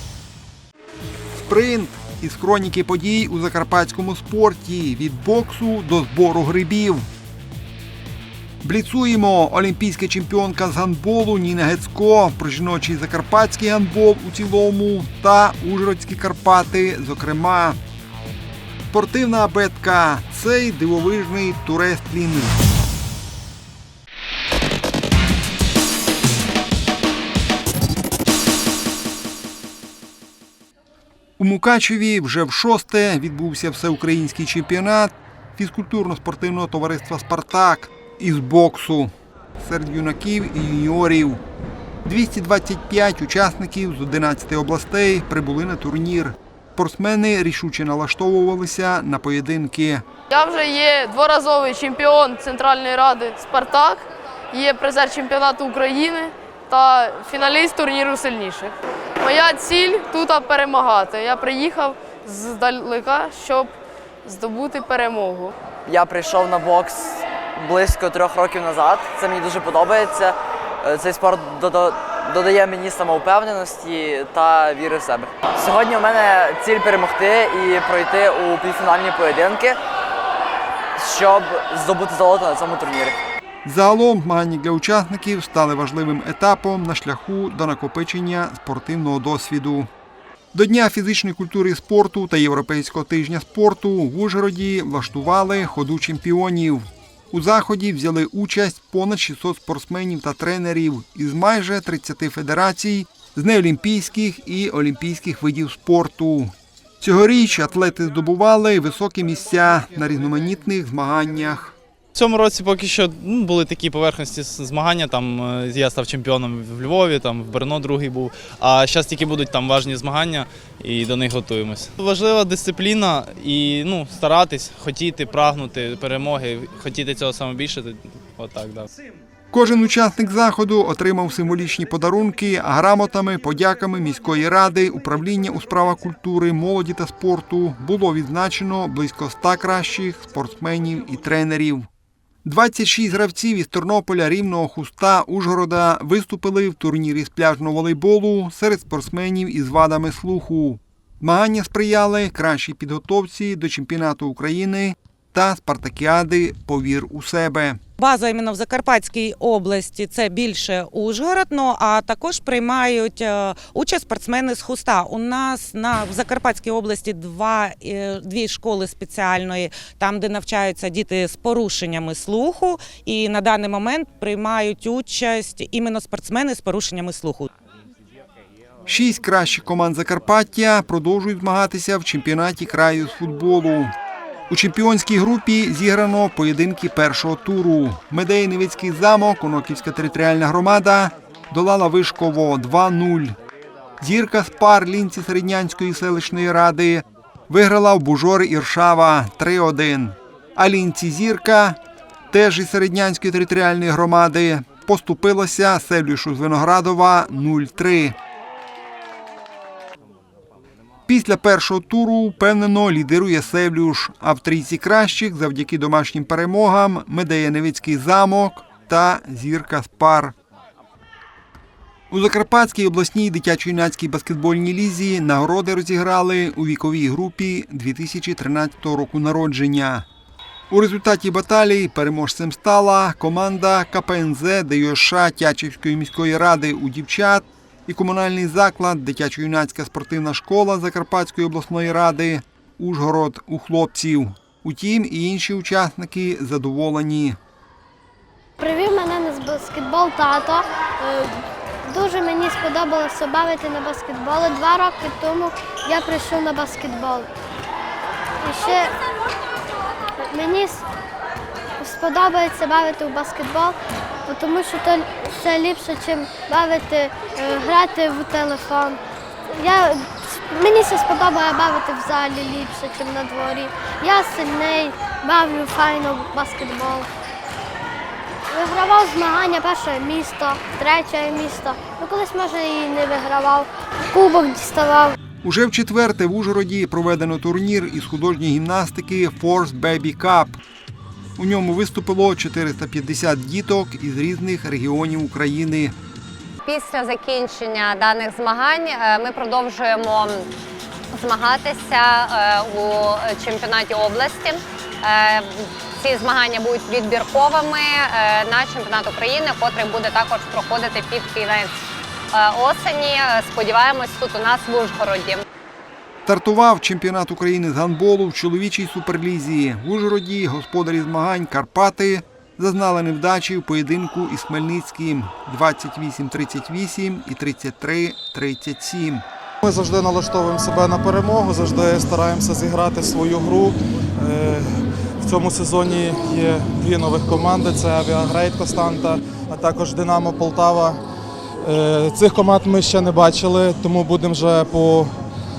спринт із хроніки подій у закарпатському спорті від боксу до збору грибів. Бліцуємо олімпійська чемпіонка з гандболу Ніна Гецько про жіночий закарпатський гандбол у цілому та Ужгородські Карпати, зокрема. Спортивна абетка цей дивовижний турестлінг. У Мукачеві вже в шосте відбувся всеукраїнський чемпіонат фізкультурно-спортивного товариства Спартак із боксу серед юнаків і юніорів. 225 учасників з 11 областей прибули на турнір. Спортсмени рішуче налаштовувалися на поєдинки. Я вже є дворазовий чемпіон Центральної ради Спартак, є призер чемпіонату України та фіналіст турніру сильніших. Моя ціль тут перемагати. Я приїхав здалека, щоб здобути перемогу. Я прийшов на бокс близько трьох років назад. Це мені дуже подобається. Е, Цей спорт додає мені самовпевненості та віри в себе. Сьогодні у мене ціль перемогти і пройти у півфінальні поєдинки, щоб здобути золото на цьому турнірі. Загалом змагання для учасників стали важливим етапом на шляху до накопичення спортивного досвіду. До Дня фізичної культури спорту та Європейського тижня спорту в Ужгороді влаштували ходу чемпіонів. У заході взяли участь понад 600 спортсменів та тренерів із майже 30 федерацій з неолімпійських і олімпійських видів спорту. Цьогоріч атлети здобували високі місця на різноманітних змаганнях. Цьому році поки що ну, були такі поверхності змагання. Там е, я став чемпіоном в Львові, там в Берно другий був. А зараз тільки будуть там важні змагання і до них готуємося. Важлива дисципліна і ну, старатись, хотіти, прагнути перемоги, хотіти цього саме більше. Отак, да. Кожен учасник заходу отримав символічні подарунки грамотами, подяками міської ради, управління у справах культури, молоді та спорту. Було відзначено близько 100 кращих спортсменів і тренерів. 26 гравців із Тернополя, Рівного, Хуста, Ужгорода виступили в турнірі з пляжного волейболу серед спортсменів із вадами слуху. Змагання сприяли кращій підготовці до чемпіонату України та спартакіади Повір у себе. База іменно в Закарпатській області це більше Ужгород, ну а також приймають е, участь спортсмени з хуста. У нас на в Закарпатській області два е, дві школи спеціальної, там де навчаються діти з порушеннями слуху, і на даний момент приймають участь іменно спортсмени з порушеннями слуху. Шість кращих команд Закарпаття продовжують змагатися в чемпіонаті краю з футболу. У чемпіонській групі зіграно поєдинки першого туру. Медей Невицький замок, Оноківська територіальна громада долала Вишково 2-0. Зірка з пар Лінці Середнянської селищної ради виграла в Бужори Іршава 3-1. А Лінці Зірка, теж із Середнянської територіальної громади, поступилася Севлюшу з Виноградова 0-3. Після першого туру впевнено лідирує Севлюш, а в трійці кращих завдяки домашнім перемогам Медея Невицький замок та Зірка Спар. У Закарпатській обласній дитячо-юнацькій баскетбольній лізі нагороди розіграли у віковій групі 2013 року народження. У результаті баталій переможцем стала команда КПНЗ ДЮШ Тячівської міської ради у дівчат і комунальний заклад дитячо-юнацька спортивна школа Закарпатської обласної ради Ужгород у хлопців. Утім, і інші учасники задоволені. Привів мене на баскетбол тато. Е, Дуже мені сподобалося бавити на баскетболі. Два роки тому я прийшов на баскетбол. І ще мені сподобається бавити в баскетбол, тому що це ліпше, ніж бавити, е, грати в телефон. Я, мені це сподобає бавити в залі ліпше, ніж на дворі. Я сильний, бавлю файно баскетбол. Вигравав змагання перше місто, третє місто. Ну колись може і не вигравав. Кубок діставав. Уже в четверте в Ужгороді проведено турнір із художньої гімнастики Force Baby Cup. У ньому виступило 450 діток із різних регіонів України. Після закінчення даних змагань е, ми продовжуємо змагатися е, у чемпіонаті області. Е, Ці змагання будуть відбірковими на чемпіонат України, котрий буде також проходити під кінець осені. Сподіваємось, тут у нас в Ужгороді. Стартував чемпіонат України з гандболу в чоловічій суперлізі. В Ужгороді господарі змагань Карпати зазнали невдачі в поєдинку із Хмельницьким 28-38 і 33-37. Ми завжди налаштовуємо себе на перемогу, завжди стараємося зіграти свою гру. Е, В цьому сезоні є дві нових команди: це Авіагрейт Костанта, а також Динамо Полтава. Е, Цих команд ми ще не бачили, тому будемо вже по